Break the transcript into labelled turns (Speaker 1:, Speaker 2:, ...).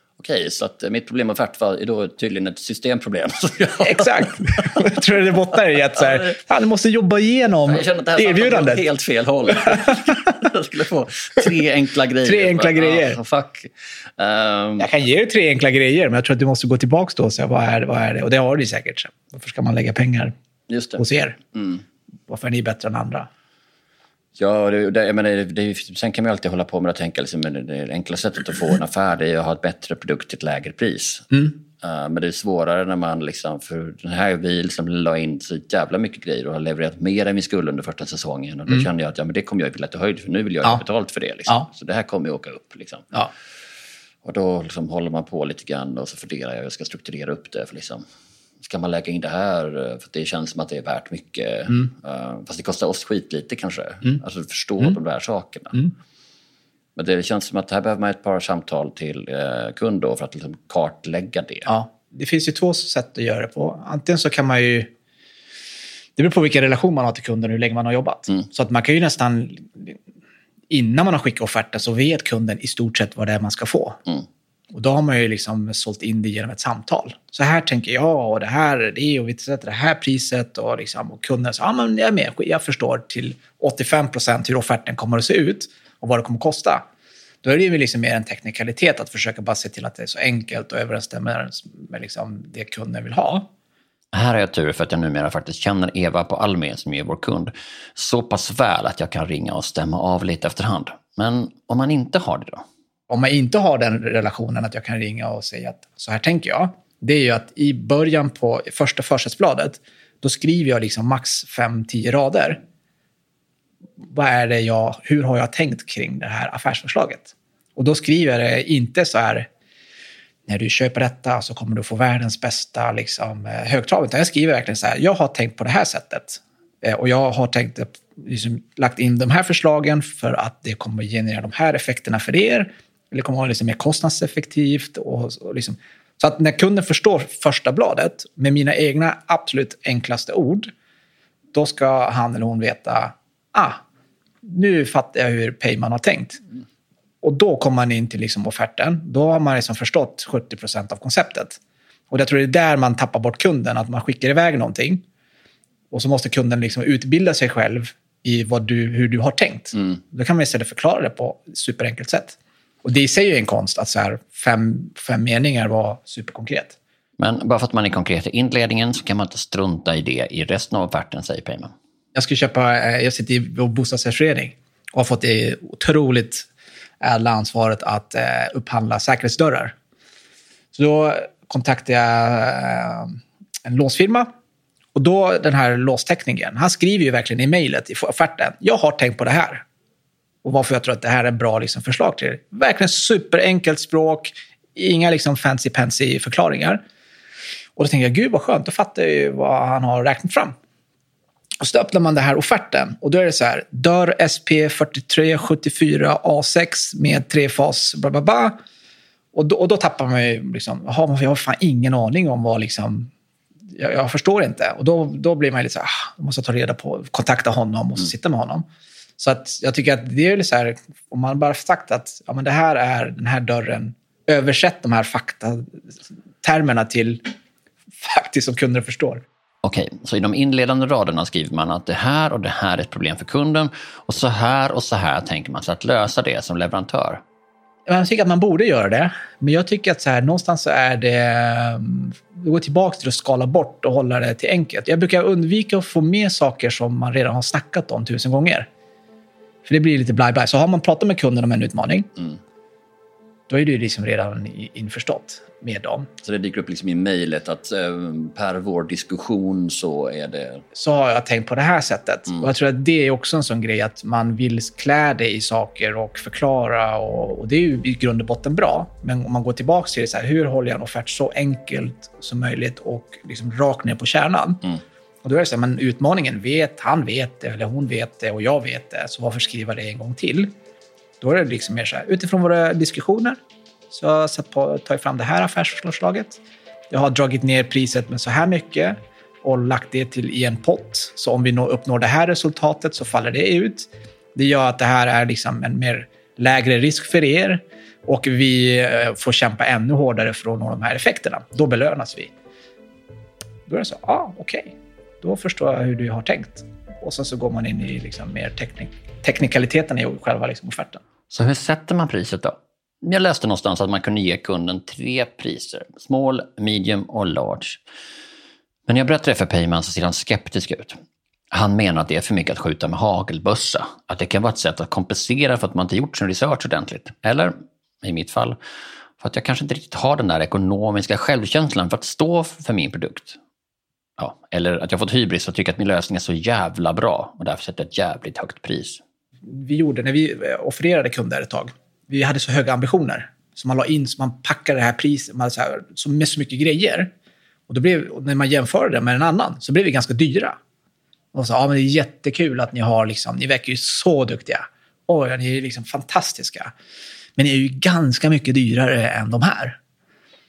Speaker 1: Okej, så att mitt problem med offert var då tydligen ett systemproblem.
Speaker 2: Exakt. Jag tror det bottnar i att så här, fan, du måste jobba igenom jag att det här erbjudandet.
Speaker 1: helt fel håll. jag skulle få tre enkla grejer.
Speaker 2: Tre enkla bara, grejer.
Speaker 1: Ah, fuck. Um...
Speaker 2: Jag kan ge dig tre enkla grejer, men jag tror att du måste gå tillbaka då och säga vad är det? Vad är det? Och det har du säkert. Varför ska man lägga pengar
Speaker 1: Just det.
Speaker 2: hos er? Mm. Varför är ni bättre än andra?
Speaker 1: Ja, det, det, jag menar, det, sen kan man alltid hålla på med att tänka liksom, det enkla sättet att få en affär är att ha ett bättre produkt till ett lägre pris. Mm. Uh, men det är svårare när man liksom, för den här vi liksom la in så jävla mycket grejer och har levererat mer än vi skulle under första säsongen. Och då mm. kände jag att ja, men det kommer jag vilja ta höjd för, nu vill jag ja. ha betalt för det. Liksom. Ja. Så det här kommer ju åka upp. Liksom. Ja. Och då liksom håller man på lite grann och så funderar jag hur jag ska strukturera upp det. För liksom, ska man lägga in det här eh, för det känns som att det är värt mycket. Mm. Uh, fast det kostar oss skitlite kanske. Mm. Alltså att förstå mm. de där sakerna. Mm. Men det känns som att här behöver man ett par samtal till uh, kund då för att liksom kartlägga det.
Speaker 2: Ja, det finns ju två sätt att göra det på. Antingen så kan man ju... Det beror på vilken relation man har till kunden och hur länge man har jobbat. Mm. Så att man kan ju nästan... Innan man har skickat offerten så vet kunden i stort sett vad det är man ska få. Mm. Och då har man ju liksom sålt in det genom ett samtal. Så här tänker jag och det här är det och vi sätter det här priset och, liksom, och kunden säger ja men jag är med, jag förstår till 85 procent hur offerten kommer att se ut och vad det kommer att kosta. Då är det ju liksom mer en teknikalitet att försöka bara se till att det är så enkelt och överensstämmer med liksom det kunden vill ha.
Speaker 1: Här har jag tur för att jag numera faktiskt känner Eva på Almi som är vår kund så pass väl att jag kan ringa och stämma av lite efterhand. Men om man inte har det då?
Speaker 2: Om man inte har den relationen att jag kan ringa och säga att så här tänker jag, det är ju att i början på första försättsbladet, då skriver jag liksom max 5-10 rader. Vad är det jag, hur har jag tänkt kring det här affärsförslaget? Och då skriver jag det inte så här, när du köper detta så kommer du få världens bästa liksom, eh, högtrav. Utan jag skriver verkligen så här, jag har tänkt på det här sättet. Eh, och jag har tänkt, liksom, lagt in de här förslagen för att det kommer generera de här effekterna för er eller kommer vara liksom mer kostnadseffektivt. Och, och liksom. Så att när kunden förstår första bladet med mina egna absolut enklaste ord, då ska han eller hon veta, ah, nu fattar jag hur Payman har tänkt. Och då kommer man in till liksom offerten. Då har man liksom förstått 70 procent av konceptet. Och jag tror det är där man tappar bort kunden, att man skickar iväg någonting. Och så måste kunden liksom utbilda sig själv i vad du, hur du har tänkt. Mm. Då kan man istället förklara det på ett superenkelt sätt. Och det i sig är en konst att så här, fem, fem meningar var superkonkret.
Speaker 1: Men bara för att man är konkret i inledningen så kan man inte strunta i det i resten av offerten, säger Payman.
Speaker 2: Jag ska köpa, eh, jag sitter i vår bostadsrättsförening och har fått det otroligt ädla ansvaret att eh, upphandla säkerhetsdörrar. Så då kontaktade jag eh, en låsfirma. Och då den här låsteknikern, han skriver ju verkligen i mejlet, i offerten, jag har tänkt på det här. Och varför jag tror att det här är bra liksom, förslag till er. Verkligen superenkelt språk, inga liksom fancy pansy förklaringar. Och då tänkte jag, gud vad skönt, då fattar jag ju vad han har räknat fram. Och så öppnar man den här offerten och då är det så här, dörr SP4374 A6 med trefas, bla bla bla. Och då, och då tappar man ju liksom, jaha, jag har fan ingen aning om vad liksom, jag, jag förstår inte. Och då, då blir man lite så här, ah, måste ta reda på, kontakta honom och mm. sitta med honom. Så att jag tycker att det är så här, om man bara sagt att ja, men det här är den här dörren, översätt de här faktatermerna till faktiskt som kunder förstår.
Speaker 1: Okej, så i de inledande raderna skriver man att det här och det här är ett problem för kunden och så här och så här tänker man sig att lösa det som leverantör.
Speaker 2: Jag tycker att man borde göra det, men jag tycker att så här, någonstans så är det... Det går tillbaka till att skala bort och hålla det till enkelt. Jag brukar undvika att få med saker som man redan har snackat om tusen gånger. För det blir lite blaj-blaj. Så har man pratat med kunden om en utmaning, mm då är du liksom redan införstått med dem.
Speaker 1: Så det dyker upp liksom i mejlet att eh, per vår diskussion så är det...
Speaker 2: Så har jag tänkt på det här sättet. Mm. Och jag tror att det är också en sån grej att man vill klä det i saker och förklara. Och, och, det är ju i grund och botten bra. Men om man går tillbaka till det, så här, hur håller jag en offert så enkelt som möjligt och liksom rakt ner på kärnan? Mm. Och då är det så här, men utmaningen vet, han vet det, eller hon vet det och jag vet det. Så varför skriva det en gång till? Då är det liksom mer så här, utifrån våra diskussioner så har jag satt på, tagit fram det här affärsförslaget. Jag har dragit ner priset med så här mycket och lagt det till i en pott. Så om vi uppnår det här resultatet så faller det ut. Det gör att det här är liksom en mer lägre risk för er och vi eh, får kämpa ännu hårdare för att nå de här effekterna. Då belönas vi. Då är det så, ja, ah, okej. Okay. Då förstår jag hur du har tänkt. Och sen så går man in i liksom mer teknik teknikaliteten i själva liksom offerten.
Speaker 1: Så hur sätter man priset då? Jag läste någonstans att man kunde ge kunden tre priser. Small, medium och large. Men när jag berättade det för Peyman så ser han skeptisk ut. Han menar att det är för mycket att skjuta med hagelbössa. Att det kan vara ett sätt att kompensera för att man inte gjort sin research ordentligt. Eller, i mitt fall, för att jag kanske inte riktigt har den där ekonomiska självkänslan för att stå för min produkt. Ja, eller att jag fått hybris och tycker att min lösning är så jävla bra och därför sätter ett jävligt högt pris
Speaker 2: vi gjorde när vi eh, offererade kunder ett tag. Vi hade så höga ambitioner. Så man la in, så man packade det här priset man så här, så med så mycket grejer. Och, då blev, och när man jämförde det med en annan så blev vi ganska dyra. Och så, ja men det är jättekul att ni har liksom, ni verkar ju så duktiga. Oj, ni är liksom fantastiska. Men ni är ju ganska mycket dyrare än de här.